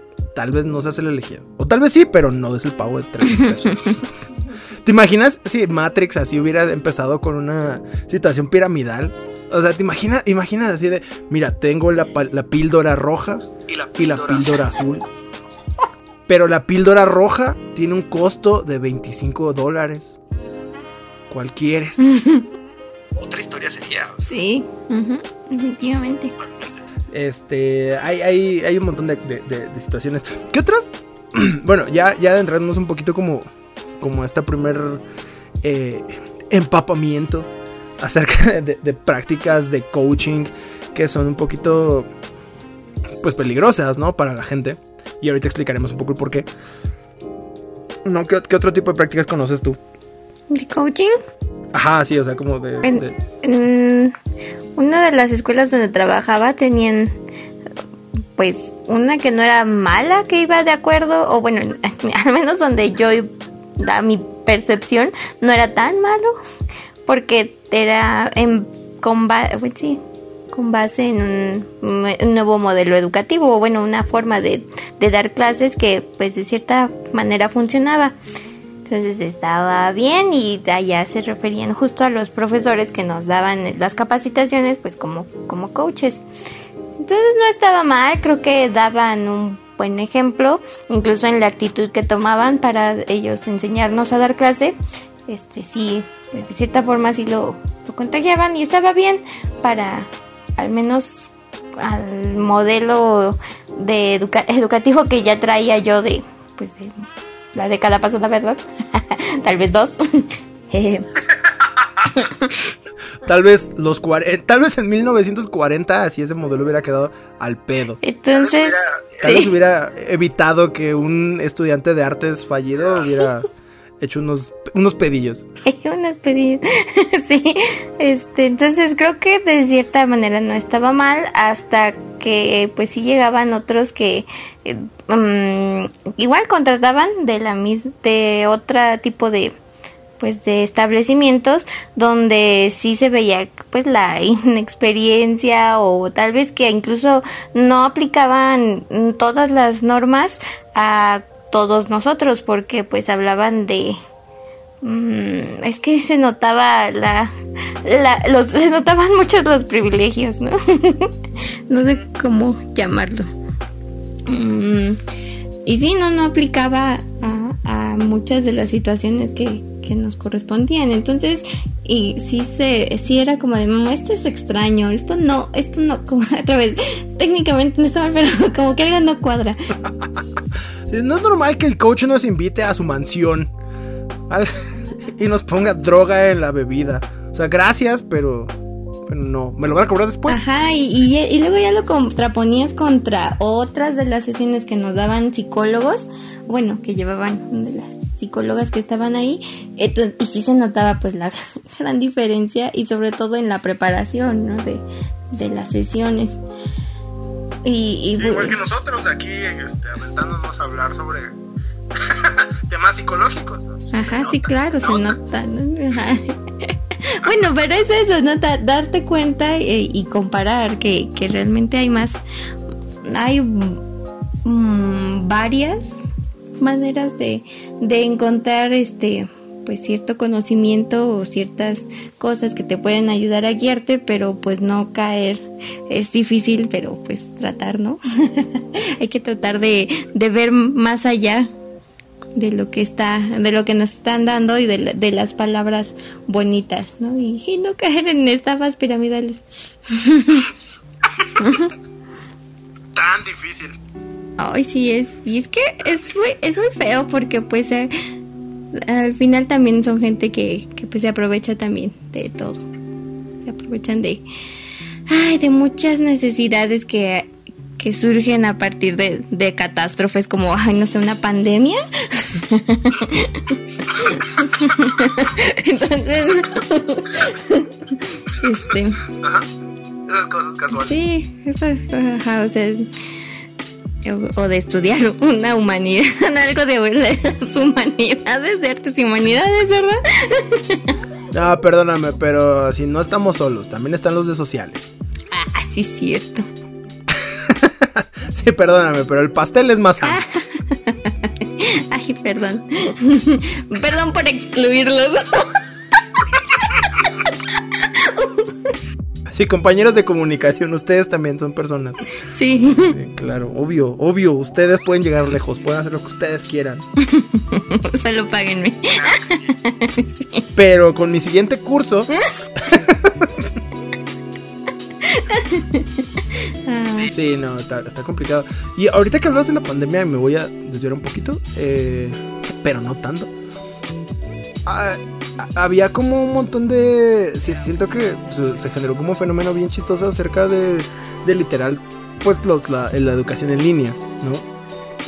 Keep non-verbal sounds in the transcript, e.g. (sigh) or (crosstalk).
Tal vez no seas el elegido. O tal vez sí, pero no des el pago de 3 mil pesos. (laughs) ¿Te imaginas si Matrix así hubiera empezado con una situación piramidal? O sea, te imaginas, imaginas así de, mira, tengo la, píldora roja Y la y la píldora azul. Pero la píldora roja tiene un costo de 25 dólares. ¿Cuál quieres? (laughs) Otra historia sería. Sí, ujú, definitivamente. Este, hay, hay, hay un montón de, de- de- de situaciones. ¿Qué otras? (clears throat) bueno, ya, ya adentrarnos un poquito como, como a este primer eh, empapamiento acerca (laughs) de, de prácticas de coaching que son un poquito, pues, peligrosas, ¿no? Para la gente. Y ahorita explicaremos un poco el por qué. No, ¿qué, qué otro tipo de prácticas conoces tú? ¿De coaching? Ajá, sí, o sea, como de... En, de- en una de las escuelas donde trabajaba tenían pues una que no era mala, que iba de acuerdo, o bueno, (laughs) al menos donde yo da mi percepción, no era tan malo, porque era en, con, sí, con base en un, un nuevo modelo educativo, o bueno, una forma de, de dar clases que pues de cierta manera funcionaba. Entonces estaba bien y allá se referían justo a los profesores que nos daban las capacitaciones pues como, como coaches. Entonces no estaba mal, creo que daban un buen ejemplo, incluso en la actitud que tomaban para ellos enseñarnos a dar clase. Este sí, de cierta forma sí lo, lo contagiaban y estaba bien para al menos al modelo de educa- educativo que ya traía yo de pues de la década pasada, ¿verdad? (laughs) Tal vez dos. (laughs) Eh, Tal vez los 40, tal vez en 1940 así ese modelo hubiera quedado al pedo. Entonces, Tal vez sí. hubiera evitado que un estudiante de artes fallido hubiera (laughs) hecho unos, unos pedillos. (laughs) Unas pedidas. (laughs) sí. Este, entonces creo que de cierta manera no estaba mal hasta que pues sí llegaban otros que eh, mm, igual contrataban de la misma de otro tipo de pues de establecimientos donde sí se veía pues la (laughs) inexperiencia o tal vez que incluso no aplicaban todas las normas a todos nosotros porque pues hablaban de Mm, es que se notaba la, los (laughs) se notaban muchos los privilegios, ¿no? (laughs) no sé cómo llamarlo. Mm, y sí, no, no aplicaba a, a muchas de las situaciones que, que nos correspondían. Entonces, y sí se, sí era como de, "Mm, esto es extraño, esto no, esto no, (laughs) como otra vez, técnicamente no estaba, pero como que algo no cuadra. No es normal que el coach nos invite a su mansión (laughs) y nos ponga droga en la bebida. O sea, gracias, pero, pero no. ¿Me lo van a cobrar después? Ajá, y luego ya lo contraponías contra otras de las sesiones que nos daban psicólogos, bueno, que llevaban de las psicólogas que estaban ahí, Entonces, y sí se notaba pues la (laughs) gran diferencia y sobre todo en la preparación, ¿no? De, de las sesiones. Y, y, Igual que nosotros aquí, este, aventándonos a hablar sobre (laughs) temas psicológicos. ¿no? Ajá, sí, claro, se nota. nota. ¿no? Ajá. (laughs) Bueno, pero es eso, ¿no? Da- darte cuenta eh, y comparar que, que realmente hay más, hay mm, varias maneras de, de encontrar este pues cierto conocimiento o ciertas cosas que te pueden ayudar a guiarte, pero pues no caer es difícil, pero pues tratar, ¿no? (laughs) hay que tratar de, de ver más allá de lo que está, de lo que nos están dando y de, de las palabras bonitas, ¿no? Y, y no caer en estafas piramidales. (laughs) Tan difícil. Ay, sí es. Y es que es muy, es muy feo porque pues eh, al final también son gente que, que pues se aprovecha también de todo. Se aprovechan de, ay, de muchas necesidades que, que surgen a partir de, de catástrofes como, ay, no sé, una pandemia. (laughs) Entonces, (laughs) este, Ajá. Esas cosas casuales. Sí, eso es, ajá, o sea, o, de estudiar una humanidad, (laughs) algo de las humanidades, de artes y humanidades, ¿verdad? (laughs) No, perdóname, pero si no estamos solos, también están los de sociales. Ah, sí, cierto. (laughs) Sí, perdóname, pero el pastel es más amplio. Ay, perdón. perdón por excluirlos. Sí, compañeros de comunicación, ustedes también son personas. sí. Sí, claro, obvio, obvio, ustedes pueden llegar lejos, pueden hacer lo que ustedes quieran. (laughs) Solo páguenme. (laughs) sí. Pero con mi siguiente curso, Ah, sí, no, está, está complicado. Y ahorita que hablas de la pandemia, me voy a desviar un poquito, eh, pero no tanto. Ah, había como un montón de... si- Siento que se, se generó como un fenómeno bien chistoso acerca de, de literal, pues los, la, educación en línea, ¿no?